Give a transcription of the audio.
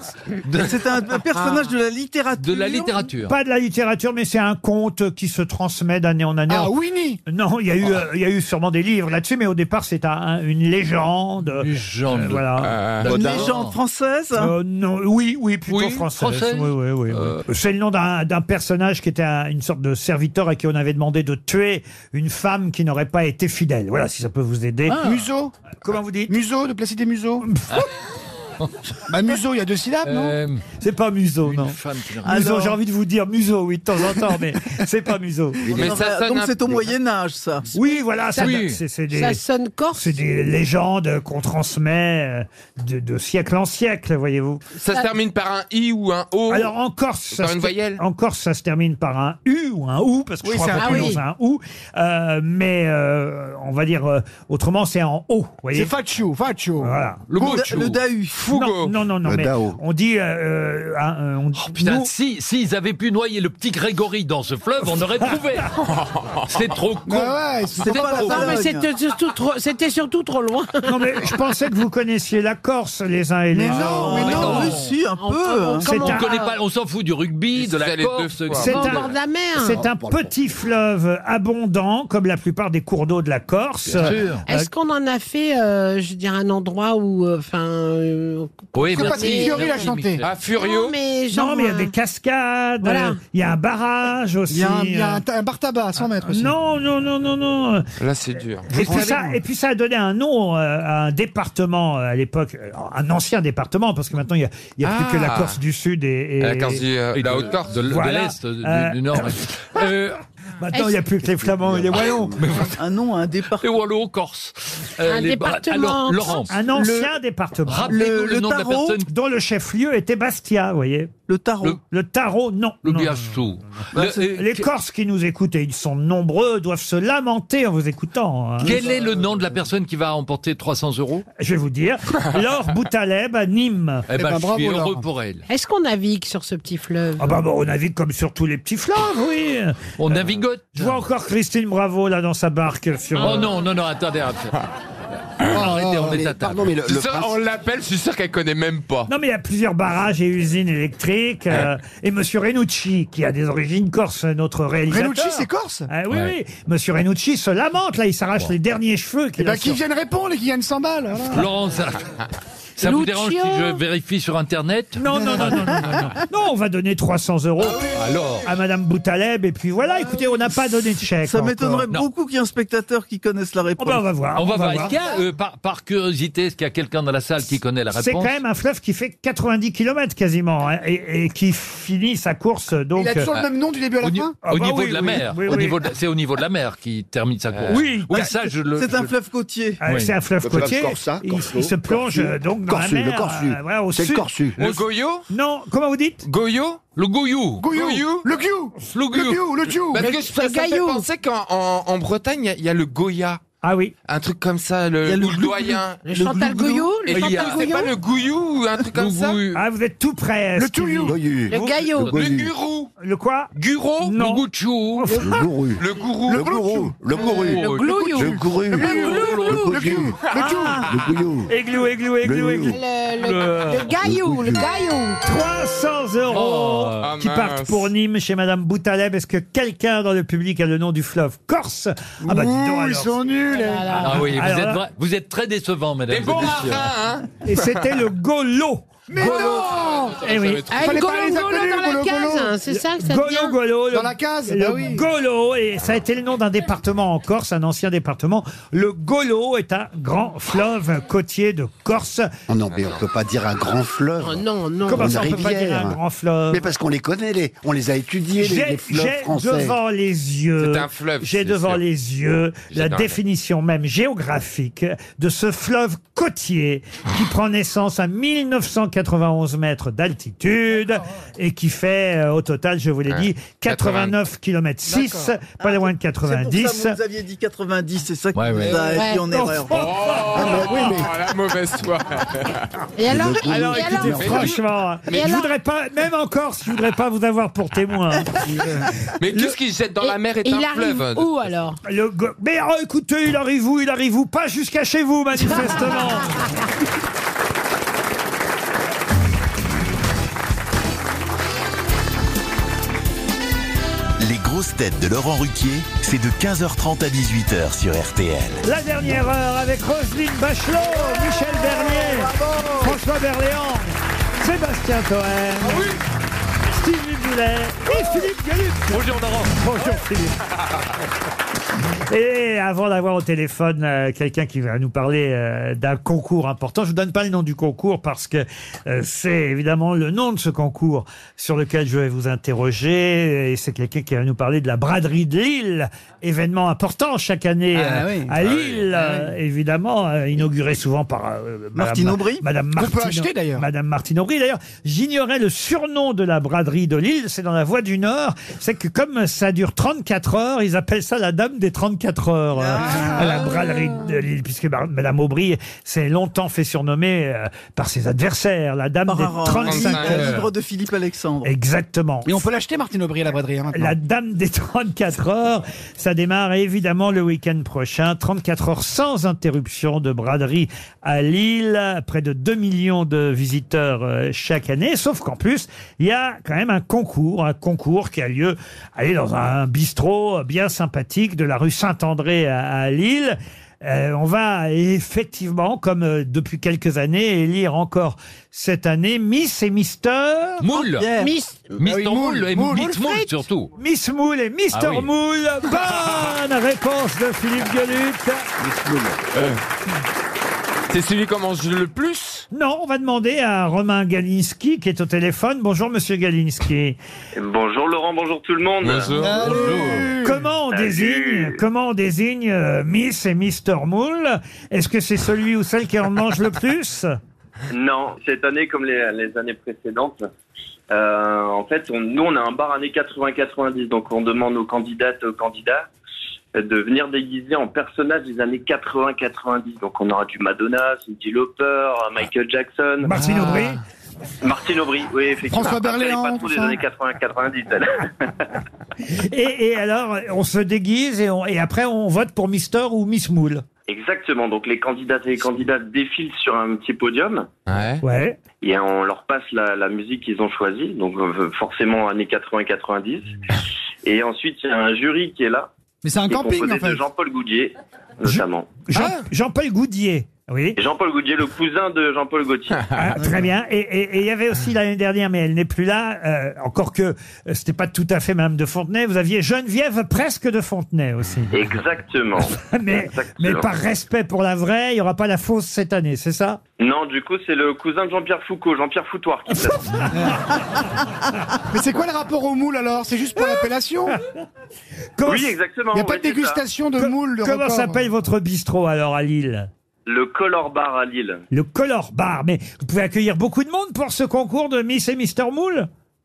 C'est un, Ah. un personnage de la littérature. De la littérature. Pas de la littérature, mais c'est un conte qui se transmet d'année en année. Ah, Winnie Non, il y, a eu, euh, il y a eu sûrement des livres là-dessus, mais au départ, c'est un- un- une légende. Euh, Légende. Euh, voilà. Une légende française Euh, non, oui, oui, plutôt Oui, française. française. Oui, oui, oui, oui. Euh. C'est le nom d'un d'un personnage qui était un- une sorte de serviteur à qui on avait demandé de tuer une femme qui n'aurait pas été fidèle. Voilà, si ça peut vous aider. Ah. Museau Comment vous dites Ah, Museau, de Placide et Museau Bah, Museau, il y a deux syllabes, non Euh, C'est pas museau, non. Museau, Alors- j'ai envie de vous dire museau, oui, de temps en temps, mais c'est pas museau. Donc c'est au Moyen Âge, ça. Oui, voilà, ça, Oui. c'est- c'est des- Ça sonne corse. C'est des légendes qu'on transmet euh, de, de siècle en siècle, voyez-vous. Ça se termine par un i ou un o. Alors en Corse, Par se- une voyelle. en Corse, ça se termine par un U ou un OU, parce que Oui, je crois c'est pas un- plus ah long, oui. c'est un OU. Euh, mais euh, on va dire euh, autrement, c'est en O. vous voyez C'est Faccio, Faccio. Voilà. Le Bon- Bocho. le Dahu. Fougo. Non, non, non, Le mais Dao. on dit. euh, euh, un- euh, on- Oh, Putain, nous- si, s'ils avaient pu noyer le petit Grégory dans ce fleuve, on aurait trouvé. c'est trop Ah con. C'était non, mais c'était surtout trop- c'était surtout trop loin. Non, mais je pensais que vous connaissiez la Corse, les uns et les autres. si, un peu. hein. Comme C'est Oh, on un- connaît pas, on s'en fout du rugby, de la allez Corse. deux fois. C'est Bon, un, bordel. c'est un petit fleuve abondant, comme la plupart des cours d'eau de la Corse. Bien sûr. Euh, Est-ce qu'on en a fait, euh, je veux dire, un endroit où, euh, enfin, euh, Oui, mais- Ah, Furio. Non, mais genre, non, mais il y a euh, des cascades, euh, il voilà. y a un barrage aussi. Il y a un, il y a un, euh. Ah, ta- un bar tabac à 100 mètres aussi. Non, non, non, non, non. Là, c'est dur. Et puis, ça, et puis ça a donné un nom euh, à un département euh, à l'époque, euh, un ancien département, parce que maintenant il n'y a, il y a Ah. plus que la Corse du Sud et, et- La Corse du- euh, Et la de- Haute-Corse. de l- de Voilà. l'Est, du- Euh, du Nord. Euh, Maintenant il n'y a plus que les Flamands et Ah, les Wallons. Un nom, Ah un départ. Les Wallo Corse. Euh, Un département bah, Alors, en Laurent. Un ancien département. Rappelez-nous le, nom de la personne. dont le chef-lieu était Bastia, vous voyez. Le tarot. Le, tarot, non. Le non, non. Biastou. Non, Le- c'est- les Corses qui nous écoutent, et ils sont nombreux, doivent se lamenter en vous écoutant. hein. Quel est le nom de la personne qui va remporter 300 euros Je vais vous dire. Laure Boutaleb à Nîmes. Eh ben, je suis heureux pour elle. Est-ce qu'on navigue sur ce petit fleuve Ah bah bon, on navigue comme sur tous les petits fleuves, oui. Euh, On navigote. Je vois encore Christine Bravo là dans sa barque sur. euh, Oh non, non, non, attendez. attendez. Arrêtez, on est à table. Je suis sûr, on l'appelle, je suis sûr qu'elle connaît même pas. Non mais il y a plusieurs barrages et usines électriques euh, et Monsieur Renucci qui a des origines corses, notre réalisateur. Renucci, c'est corse Ah oui Ouais. oui. Monsieur Renucci se lamente là, il s'arrache les derniers cheveux. Eh qu'il ben, a qui sur- viennent répondre et qui gagnent 100 balles voilà. Laurent, ça, ça vous dérange si je vérifie sur Internet Non, non, non, non, non, non, non. Ah, Non, on va donner 300 euros Alors à Madame Boutaleb et puis voilà. Écoutez, on n'a pas donné de chèque. Ça m'étonnerait encore. beaucoup qu'il y ait un spectateur qui connaisse la réponse. Oh ben, on va voir. On va on voir. va Est-ce voir. qu'il y a, euh, par, par curiosité, est-ce qu'il y a quelqu'un dans la salle qui connaît la réponse C'est quand même un fleuve qui fait 90 km quasiment hein, et, et qui finit sa course donc. euh, Il a toujours le même nom du début à la Au, ni- fin Ah au bah niveau oui, de la oui, mer. oui, Au oui. Euh, niveau de la- C'est au niveau de la mer qui termine sa course. oui, bah, Ouais, oui, ça, je le. C'est un je- fleuve côtier. Euh, C'est un fleuve Le fleuve côtier. Corsa, il, Corso, il se plonge Corsu. euh, donc dans Corsu, la le mer. Corsu. euh, voilà, au C'est le sud. Corsu. Au Le su- Goyo Non, comment vous dites Goyo Le Goyou Gouillou. Le Guyou Le Le Guyou, Goyou le Guyou Parce que Mais- ça, ça fait penser qu'en en- en Bretagne, il y a- il y, a le Goya. Ah oui. Un truc comme ça, Il y a le, le ou le glou- doyen. Le Chantal Goyot Le Et il y a- Chantal C'est Goyot pas le Goyou ou un truc comme ça Gougou- Ah, vous êtes tout près. Le Stevie. Touyou Goyu. Le Gaillot Le Guru Le quoi Guro Non. Gougou-tchou. Le gourou. Le Gourou Le gourou. Le gourou. Le Glouillou Le gourou. Le Le Guyou gourou. Le Guyou Le gourou. Églou, églou, églou, Le- églou. Le, le, le Gaillou Le oh. Gaillou 300 euros Ah, qui mince. partent pour Nîmes chez Madame Boutaleb. Est-ce que quelqu'un dans le public a le nom du fleuve Corse Ah bah dis donc Ouh, ils alors. bah, sont nuls eh. les- Ah oui, vous Alors êtes, là- vra- vous êtes très décevant, mesdames Des bons et messieurs. marins, hein Et c'était le Golo. Mais non Eh oui. Ah, le Fallait pas les Golo, inconnus, Golo dans la Golo, case, Golo. hein, c'est Ah, ça que ça Golo, devient Golo, le- Dans la case, le bah oui. Golo, et ça a été le nom d'un département en Corse, un ancien département. Le Golo est un grand fleuve côtier de Corse. Oh non, mais on peut pas dire un grand fleuve. Oh non, non. Comment Une ça, on peut pas rivière. dire un grand fleuve Mais parce qu'on les connaît, les, on les a étudiés, les, les J'ai fleuves j'ai français. devant les yeux, C'est un fleuve, j'ai c'est devant sûr. les yeux C'est la dingue. définition même géographique de ce fleuve côtier qui prend naissance à 1940 291 mètres d'altitude et qui fait, euh, au total, je vous l'ai dit, 89 km 6, D'accord. Ah, pas loin de C'est pour 90. ça que vous nous aviez dit 90, c'est ça qui Ouais, nous ouais. a Ouais. mis en Non. erreur. Ah, Oh, la mauvaise foi. Et alors- Alors et écoutez, alors- franchement, Mais je alors- voudrais pas, même encore, je voudrais pas vous avoir pour témoin. hein. Mais qu'est-ce qu'il jette dans la mer est et un il arrive fleuve. hein, où, alors Le go- Mais oh, écoutez, il arrive où Il arrive où Pas jusqu'à chez vous, manifestement. Les grosses têtes de Laurent Ruquier, c'est de 15h30 à 18h sur RTL. La dernière heure avec Roselyne Bachelot, Michel Bernier, François Berléand, Sébastien Toen, Ah Stevie Boulet et Philippe Gallup. Bonjour Laurent. Bonjour Philippe. Et avant d'avoir au téléphone euh, quelqu'un qui va nous parler euh, d'un concours important, je vous donne pas le nom du concours parce que euh, c'est évidemment le nom de ce concours sur lequel je vais vous interroger. Et c'est quelqu'un qui va nous parler de la braderie de Lille, événement important chaque année Ah euh, oui. Ah à Lille, euh, évidemment, euh, inauguré souvent par euh, Madame- Martine Aubry. Madame Qu'on peut Martine- acheter, d'ailleurs. Madame Martine Aubry. D'ailleurs, j'ignorais le surnom de la braderie de Lille, c'est dans la Voie du Nord. C'est que comme ça dure 34 heures, ils appellent ça la Dame des 34 heures, euh, Ah. à la braderie de Lille, puisque Mar- Madame Aubry s'est longtemps fait surnommer euh, par ses adversaires, la Dame Par des un 35 livre- un heures. livre de Philippe Alexandre. Exactement. Et on peut l'acheter, Martine Aubry, à la braderie, hein, maintenant. La Dame des 34 heures, ça démarre évidemment le week-end prochain. 34 heures sans interruption de braderie à Lille. Près de 2 millions de visiteurs euh, chaque année. Sauf qu'en plus, il y a quand même un concours, un concours qui a lieu allez, dans un bistrot bien sympathique de la rue Saint-André à, à Lille. Euh, on va effectivement, comme euh, depuis quelques années, élire encore cette année Miss et Mister Ah, Moule. Miss, Miss Ah oui, Moule Moule et Moule. Miss Moule Frites. surtout. Miss Moule et Mister Ah oui. Moule. Bonne réponse de Philippe Gueluc. Euh, C'est celui qu'on mange le plus Non, on va demander à Romain Galinski qui est au téléphone. Bonjour Monsieur Galinski. Bonjour Laurent, bonjour tout le monde. Bonjour. Comment on Salut. désigne, comment on désigne euh, Miss et Mister Moule Est-ce que c'est celui ou celle qui en mange le plus Non, cette année, comme les, les années précédentes, euh, en fait, on- nous, on a un bar années 80-90, donc on demande aux candidates, aux candidats euh, de venir déguiser en personnages des années 80-90. Donc on aura du Madonna, Cindy Lauper, euh, Michael Jackson. Martine Aubry Martine Aubry, oui, effectivement. Ah. François Après, elle est Berléand, pas trop tout des ça. années 80-90, elle. et, et alors, on se déguise et, on- et après on vote pour Mister ou Miss Moule. Exactement. Donc les candidates et les candidats défilent sur un petit podium. Ouais. Ouais. Et on leur passe la, la musique qu'ils ont choisie, donc euh, forcément années 80-90. Et ensuite, il y a un jury qui est là. Mais c'est un qui est camping, composé en fait. de Jean-Paul Goudier, notamment. Jean- Ah. Jean-Paul Goudier. Oui. Et Jean-Paul Goudier, le cousin de Jean-Paul Gaultier. Ah, très bien. Et- Et et il y avait Ah. aussi l'année dernière, mais elle n'est plus là, euh, encore que euh, c'était pas tout à fait Madame de Fontenay. Vous aviez Geneviève presque de Fontenay aussi. Exactement. Mais, Exactement. mais par respect pour la vraie, il n'y aura pas la fausse cette année, c'est ça Non, du coup, c'est le cousin de Jean-Pierre Foucault, Jean-Pierre Foutoir qui s'appelle. Mais c'est quoi le rapport au moule, alors C'est juste pour Ah. l'appellation Oui, exactement, Il n'y a pas ouais, de c'est ça. dégustation de moule, le hein. Comment record. s'appelle votre bistrot alors à Lille Le Color Bar à Lille. Le Color Bar. Mais vous pouvez accueillir beaucoup de monde pour ce concours de Miss et Mister Moule